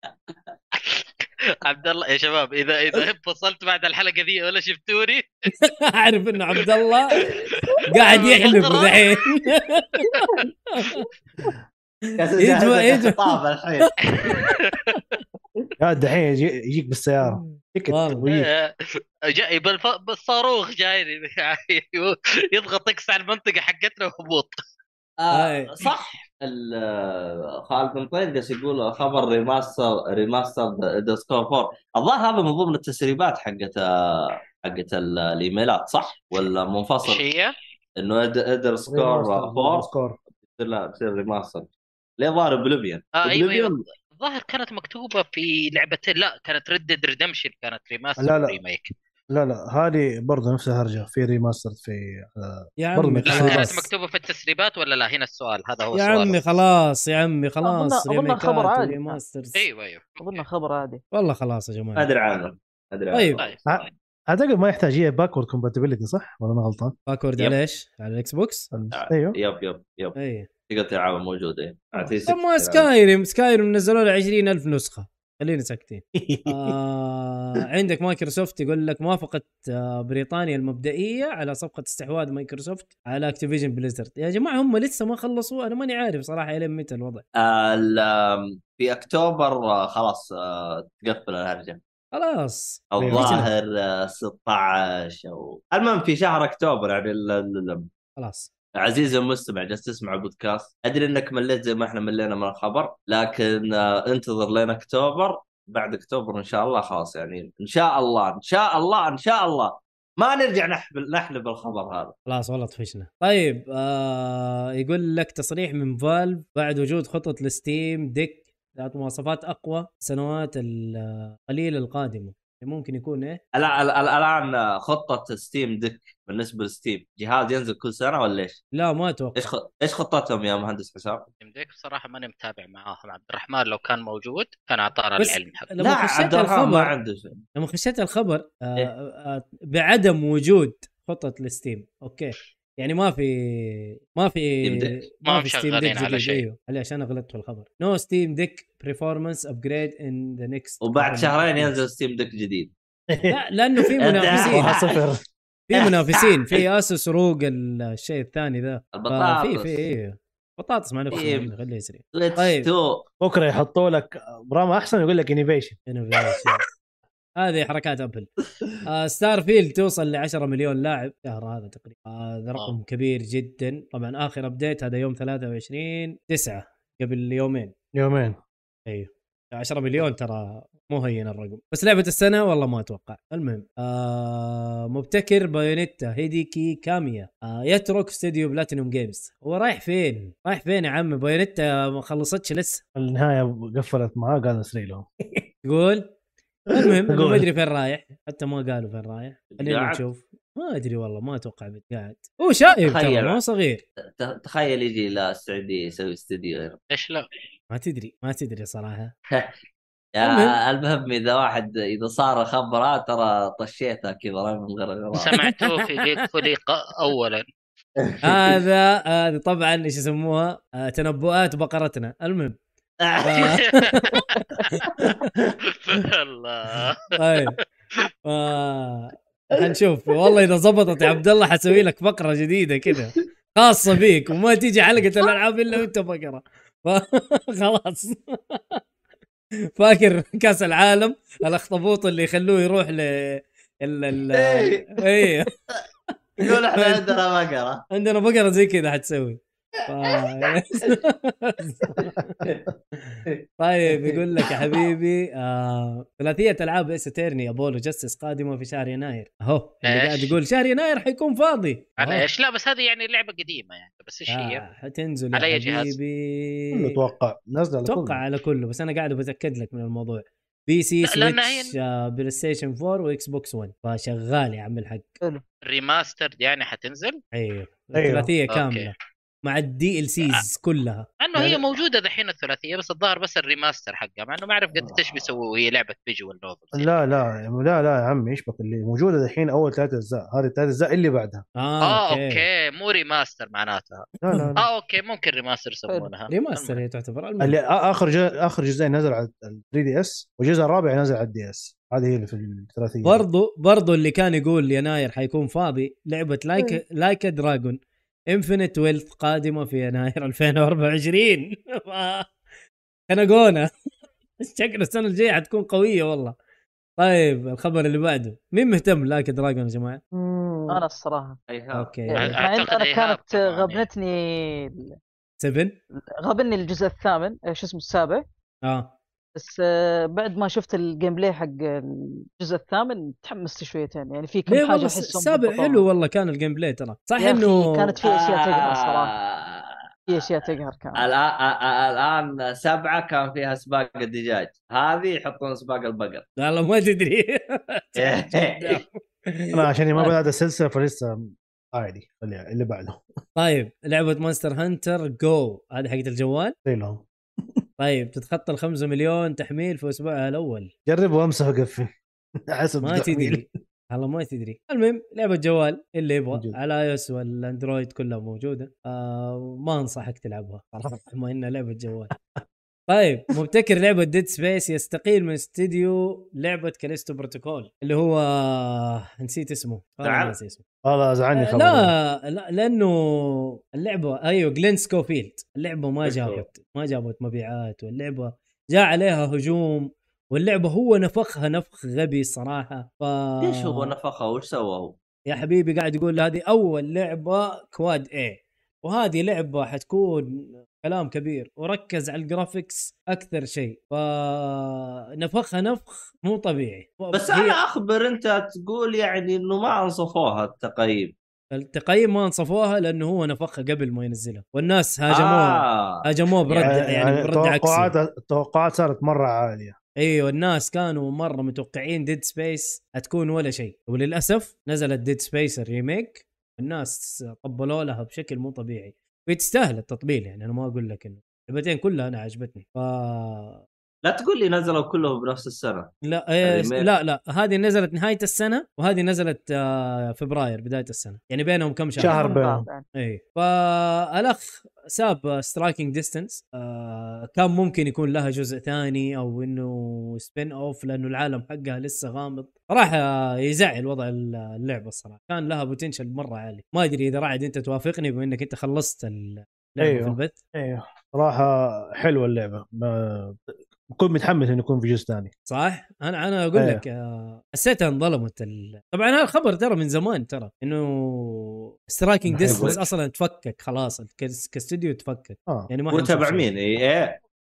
عبد الله يا شباب اذا اذا انفصلت بعد الحلقه ذي ولا شفتوني اعرف انه عبد الله قاعد يحلب بقرة. دحين يجوا- يجوا. طاب الحين يا دحين يجي- يجيك بالسياره تكت والله. إيه، ويجيك جاي آه، بالف- بالصاروخ جاي يضغط اكس على المنطقه حقتنا وهبوط آه، هاي. صح ال- آه، خالد مطير قاعد يقول خبر ريماستر ريماستر ديسكور 4 الظاهر هذا من ضمن التسريبات حقت آه، حقت ال- الايميلات صح ولا ايش منفصل هي؟ انه ادر سكور 4 سكور لا تصير ريماستر ليه ظاهر بليفيون طيب، آه، أيوة، أيوة. الظاهر كانت مكتوبه في لعبتين لا كانت ريد ديد ريدمشن كانت ريماستر لا، لا. ريميك لا لا هذه برضه نفس الهرجه في ريماستر في آه، يا برضو عمي من لا كانت خلاص مكتوبه في التسريبات ولا لا هنا السؤال هذا هو يا السؤال عمي خلاص يا عمي خلاص أظن- أظن الخبر ريميكات عادي. وريماسترز. ايوه ايوه اظن خبر عادي والله خلاص يا جماعه ما ادري عنه ادري عنه طيب. طيب آه. اعتقد ما يحتاج هي باكورد كومباتيبلتي صح ولا انا غلطان؟ باكورد يب. على ايش؟ على الاكس بوكس؟ ايوه يب يب يب اي تقدر تلعبها موجوده إيه. أعطيه طب ما 60. سكايريم سكايريم نزلوا له 20000 نسخه خلينا ساكتين آه عندك مايكروسوفت يقول لك موافقت آه بريطانيا المبدئيه على صفقه استحواذ مايكروسوفت على اكتيفيجن بليزرد يا جماعه هم لسه ما خلصوا انا ماني عارف صراحه الين متى الوضع آه، ال- في اكتوبر آه، خلاص آه، تقفل الهرجه خلاص الظاهر آه، 16 او المهم في شهر اكتوبر يعني ال- ال- ال- خلاص عزيزي المستمع جالس تسمع البودكاست ادري انك مليت زي ما احنا ملينا من الخبر لكن آه، انتظر لين اكتوبر بعد اكتوبر ان شاء الله خلاص يعني ان شاء الله ان شاء الله ان شاء الله ما نرجع نحبل نحلب الخبر هذا خلاص والله طفشنا طيب آه يقول لك تصريح من فالف بعد وجود خطط لستيم ديك ذات مواصفات اقوى السنوات القليله القادمه آه، ممكن يكون ايه الآن- الآن الان خطه ستيم دك بالنسبه لستيم جهاز ينزل كل سنه ولا ايش؟ لا ما اتوقع ايش خ- ايش خطتهم يا مهندس حسام؟ ديك بصراحه ماني متابع معاهم عبد الرحمن لو كان موجود كان اعطانا بس- العلم حقه لما خشيت ما الخبر عنده شيء لما خشيت الخبر آه، إيه. آه، بعدم وجود خطه الستيم اوكي يعني ما في ما في Steam Deck. ما في مشغلين Steam Deck جديد، على شيء. ايوه علي- عشان أنا غلطت في الخبر نو ستيم ديك برفورمانس ابجريد ان ذا نكست وبعد شهرين ينزل ستيم دك جديد لا إيه. لانه في منافسين 1-0 في منافسين في اسس روق الشيء الثاني ذا آه، في في البطاطس إيه. بطاطس مع نفسه طيب. خليه يسري سويتش طيب. 2 بكره يحطوا لك براما احسن ويقول لك انيفيشن Innovation. هذه حركات ابل آه ستار فيلد توصل ل 10 مليون لاعب الشهر هذا تقريبا آه هذا رقم كبير جدا طبعا اخر ابديت هذا يوم 23 9 قبل يومين يومين 10 مليون ترى مو هين الرقم بس لعبه السنه والله ما اتوقع المهم آه مبتكر بايونيتا هيديكي كاميا آه يترك استديو بلاتينوم جيمز هو رايح فين رايح فين يا عم بايونيتا ما خلصتش لسه النهايه قفلت معاه قال اسري لهم تقول المهم أنا ما قول. ادري فين رايح حتى ما قالوا فين رايح خلينا قاعد. نشوف ما ادري والله ما اتوقع قاعد هو شايب ترى تخيل. ما هو صغير ت- تخيل يجي لا السعوديه يسوي استديو هنا ليش لا؟ ما تدري ما تدري صراحه يا المهم. المهم اذا واحد اذا صار خبره ترى طشيتها كذا رمي من غير غير سمعتوه في جيك خلق اولا هذا هذه طبعا ايش يسموها آه، تنبؤات بقرتنا المهم آه، الله طيب آه، حنشوف والله اذا زبطت يا عبد الله حسوي لك فقره جديده كذا خاصه بيك وما تيجي حلقه الالعاب الا وانت فقره ف- خلاص فاكر كاس العالم الاخطبوط اللي يخلوه يروح ل ال ال إيه. ايه يقول احنا عندنا بقره عندنا بقره زي كذا حتسوي طيب يقول لك يا حبيبي آه، ثلاثيه العاب اس تيرني ابولو جستس قادمه في شهر يناير اهو اللي إيش؟ قاعد يقول شهر يناير حيكون فاضي انا أهو. ايش لا بس هذه يعني لعبه قديمه يعني بس ايش هي؟ آه، حتنزل يا على أي كله جهاز؟ حبيبي اتوقع نازله على اتوقع كله. على كله بس انا قاعد بتاكد لك من الموضوع بي سي لا، لأنها هي- سويتش آه، بلاي ستيشن 4 واكس بوكس 1 فشغال يا عم الحق ريماسترد يعني حتنزل؟ ايوه أيوه. ثلاثيه أوكي. آه. كامله مع الدي ال سيز كلها انه لا، هي لا. موجوده دحين الثلاثيه بس الظاهر بس الريماستر حقها مع انه ما اعرف قد ايش بيسووا هي لعبه فيجوال يعني. نوفل لا لا لا لا يا عمي ايش بك اللي موجوده الحين اول ثلاث اجزاء هذه الثلاث اجزاء اللي بعدها آه، آه، اه اوكي مو ريماستر معناتها لا لا, لا. اه اوكي ممكن ريماستر يسمونها ريماستر هي تعتبر المهم. اللي آ- اخر جزء اخر جزئين نزل على 3 دي اس والجزء الرابع نزل على الدي اس هذه هي اللي في الثلاثيه برضو برضو اللي كان يقول يناير حيكون فاضي لعبه لايك لايك دراجون انفينيت ويلث قادمه في يناير 2024 ف- خنقونا شكله السنه الجايه حتكون قويه والله طيب الخبر اللي بعده مين مهتم لايك دراجون يا جماعه انا الصراحه اوكي أعتقد مع ان انا يعني إيهاب كانت يعني. طبعاً. غبنتني 7 غبني الجزء الثامن آه، شو اسمه السابع اه بس آه، بعد ما شفت الجيم بلاي حق الجزء الثامن تحمست شويتين يعني في كم ليه حاجه والله احسهم السابع ضبطوها. حلو والله كان الجيم بلاي ترى صح يا أخي انه كانت في اشياء آه، تقهر صراحه في اشياء تقهر كانت الآن آه، الآن سبعة كان فيها سباق الدجاج هذه يحطون سباق البقر والله ما تدري انا عشان آه. ما بدات السلسله فلسه عادي خليها اللي بعده طيب لعبه مونستر هانتر جو هذه حقت الجوال زي لهم طيب تتخطى ال 5 مليون تحميل في اسبوعها الاول جرب وامسح اقفل حسب ما التحميل. تدري والله ما تدري المهم لعبه جوال اللي يبغى موجود. على اي اس والاندرويد كلها موجوده آه ما انصحك تلعبها صراحه ما انها لعبه جوال طيب مبتكر لعبه ديد سبيس يستقيل من استديو لعبه كاليستو بروتوكول اللي هو نسيت اسمه والله تعال. ناسي اسمه والله زعلني خبر آه، لا آه، لا لانه اللعبه ايوه جلين سكوفيلد اللعبه ما إيش هو؟ جابت ما جابت مبيعات واللعبه جاء عليها هجوم واللعبه هو نفخها نفخ غبي صراحه ف ليش آه. هو نفخه وش سوى هو؟ يا حبيبي قاعد يقول هذه اول لعبه كواد اي وهذه لعبه حتكون كلام كبير وركز على الجرافيكس اكثر شيء فنفخها نفخ مو طبيعي بس هي- انا اخبر انت تقول يعني انه ما انصفوها التقييم التقييم ما انصفوها لانه هو نفخها قبل ما ينزلها والناس آه، هاجموه هاجموه برد يعني برد توقعات عكسي التوقعات صارت مره عاليه ايوه الناس كانوا مره متوقعين ديد سبيس هتكون ولا شيء وللاسف نزلت ديد سبيس الريميك الناس طبلوا لها بشكل مو طبيعي وتستاهل التطبيل يعني انا ما اقول لك انه اللعبتين كلها انا عجبتني ف لا تقول لي نزلوا كلهم بنفس السنه لا إيه الريميك. لا لا هذه نزلت نهايه السنه وهذه نزلت آه، فبراير بدايه السنه يعني بينهم كم شهر شهر. كلهم بينهم. بعض يعني. اي فالاخ إيه. ساب سترايكنج ديستنس كان ممكن يكون لها جزء ثاني او انه سبين اوف لانه العالم حقها لسه غامض راح آه، يزعل وضع اللعبه الصراحه كان لها بوتنشل مره عالي ما ادري اذا رعد انت توافقني بما انك انت خلصت اللعبه أيوه. أيوه. في البث ايوه صراحه حلوه اللعبه ما- بكون متحمس انه يكون في جزء ثاني صح انا انا اقول أيوه. لك آه، حسيتها انظلمت ال... طبعا هذا الخبر ترى من زمان ترى انه سترايكنج ما ديستنس حيقولك. اصلا تفكك خلاص الكس- كاستوديو تفكك اه يعني ما حنشوف وتبع شيء. مين؟ ايه